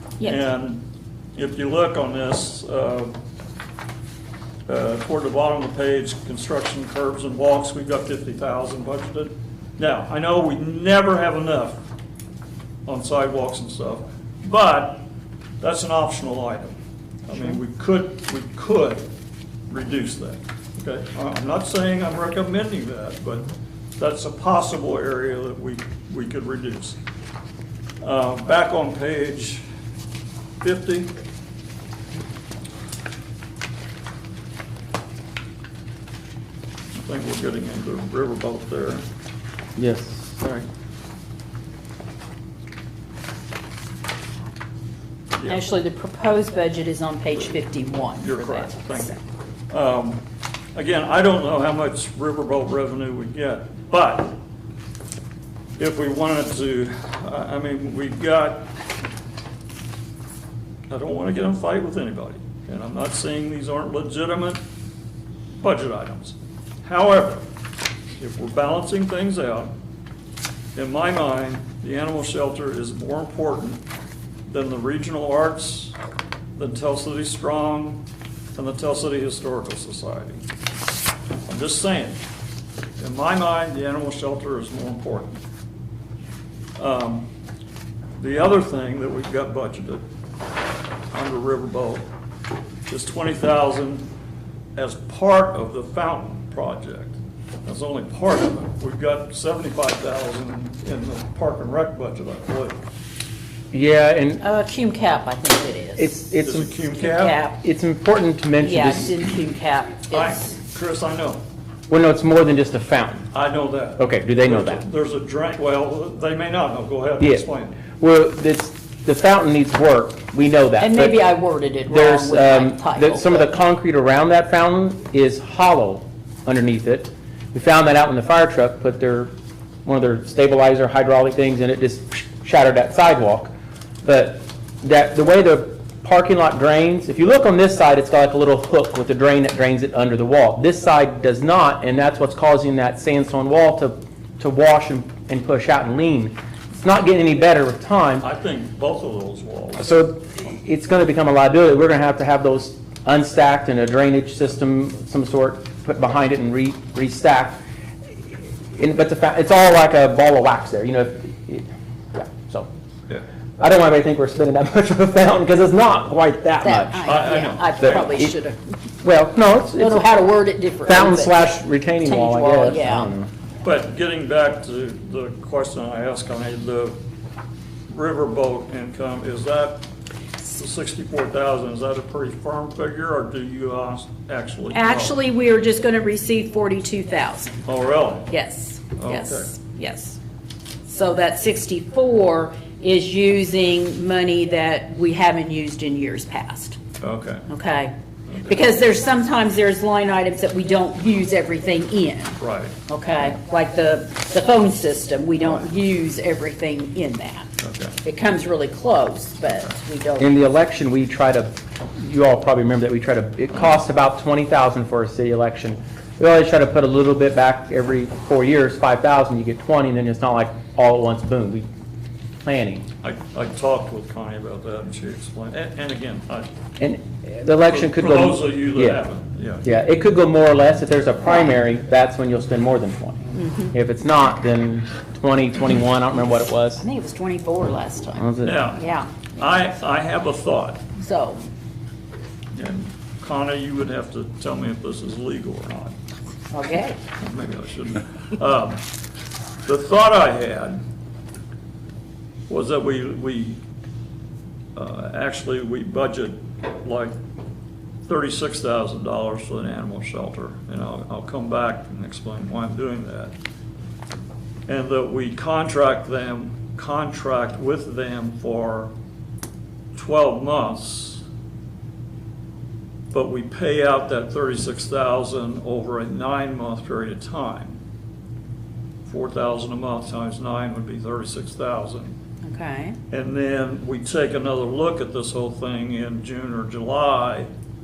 Yes. And if you look on this, uh, uh, toward the bottom of the page, construction curbs and walks, we've got 50,000 budgeted. Now, I know we never have enough on sidewalks and stuff, but that's an optional item. I mean, we could, we could reduce that, okay? I- I'm not saying I'm recommending that, but that's a possible area that we, we could reduce. Uh, Back on page 50, I think we're getting into riverboat there. Yes. Sorry. Actually, the proposed budget is on page 51. You're for correct, that. thank you. Um, Again, I don't know how much riverboat revenue we get, but if we wanted to, I I mean, we've got, I don't want to get in a fight with anybody, and I'm not saying these aren't legitimate budget items. However, if we're balancing things out, in my mind, the animal shelter is more important than the regional arts, than Tell City Strong, and the Tell City Historical Society. I'm just saying, in my mind, the animal shelter is more important. Um, The other thing that we've got budgeted under Riverboat is twenty thousand as part of the fountain project. That's only part of it. We've got seventy-five thousand in the park and rec budget, I believe. Yeah, and Uh, Cume Cap, I think it is. it's, Is it it's, cum Cap. cap? it's important to mention Yeah, it's this, in Cume Cap. I, It's- Chris, I know. well, no, it's more than just a fountain. I know that. Okay, do they know that? There's a drain, well, they may not know. Go ahead and Yeah. explain. Well, this, the fountain needs work, we know that. And but maybe I worded it wrong There's, with my um, title. the- some of the but- concrete around that fountain is hollow underneath it. We found that out when the fire truck put their, one of their stabilizer hydraulic things, and it just shattered that sidewalk. But that, the way the parking lot drains, if you look on this side, it's got like a little hook with a drain that drains it under the wall. This side does not, and that's what's causing that sandstone wall to, to wash and, and push out and lean. It's not getting any better with time. I think both of those walls. So it's going to become a liability. We're going to have to have those unstacked and a drainage system, some sort, put behind it and re, restacked. And, but the fact, it's all like a ball of wax there, you know, if- it- yeah, so. Yeah. I don't want anybody to think we're spending that much of a fountain, because it's not quite that That, I- much. I I, yeah, know. I There. probably It- should have, Well, no, it's, I don't know how it's to word it differently. fountain but- slash retaining wall, Retaining wall, I guess. I yeah. don't know. But getting back to the question I asked, I mean, the riverboat income, is that the sixty-four thousand, is that a pretty firm figure, or do you uh, actually? know? Actually, we are just going to receive 42,000. Oh, really? Yes, yes, Okay. yes. So that 64 is using money that we haven't used in years past, Okay, okay? Because there's, sometimes there's line items that we don't use everything in, right, okay? Like the, the phone system, we don't use everything in that. okay. It comes really close, but we In don't, the election, we try to, you all probably remember that we try to, it costs about 20,000 for a city election. We always try to put a little bit back every four years, 5,000, you get 20, and then it's not like all at once, boom, we planning. I, I talked with Connie about that, and she explained, and, and again, I. And the election could For go. those of you Yeah. that haven't, yeah. Yeah, it could go more or less. If there's a primary, that's when you'll spend more than 20. If it's not, then 20, 21, I don't remember what it I was. think it was 24 last time, Was it- Now, yeah, I, I have a thought, so, and Connie, you would have to tell me if this is legal or not. okay. Maybe I shouldn't. Um, The thought I had was that we, we, uh, actually, we budget like thirty-six thousand dollars for an animal shelter, and I'll, I'll come back and explain why I'm doing that. And that we contract them, contract with them for twelve months, but we pay out that thirty-six thousand over a nine-month period of time. Four thousand a month times nine would be thirty-six thousand. Okay. And then we take another look at this whole thing in June or July,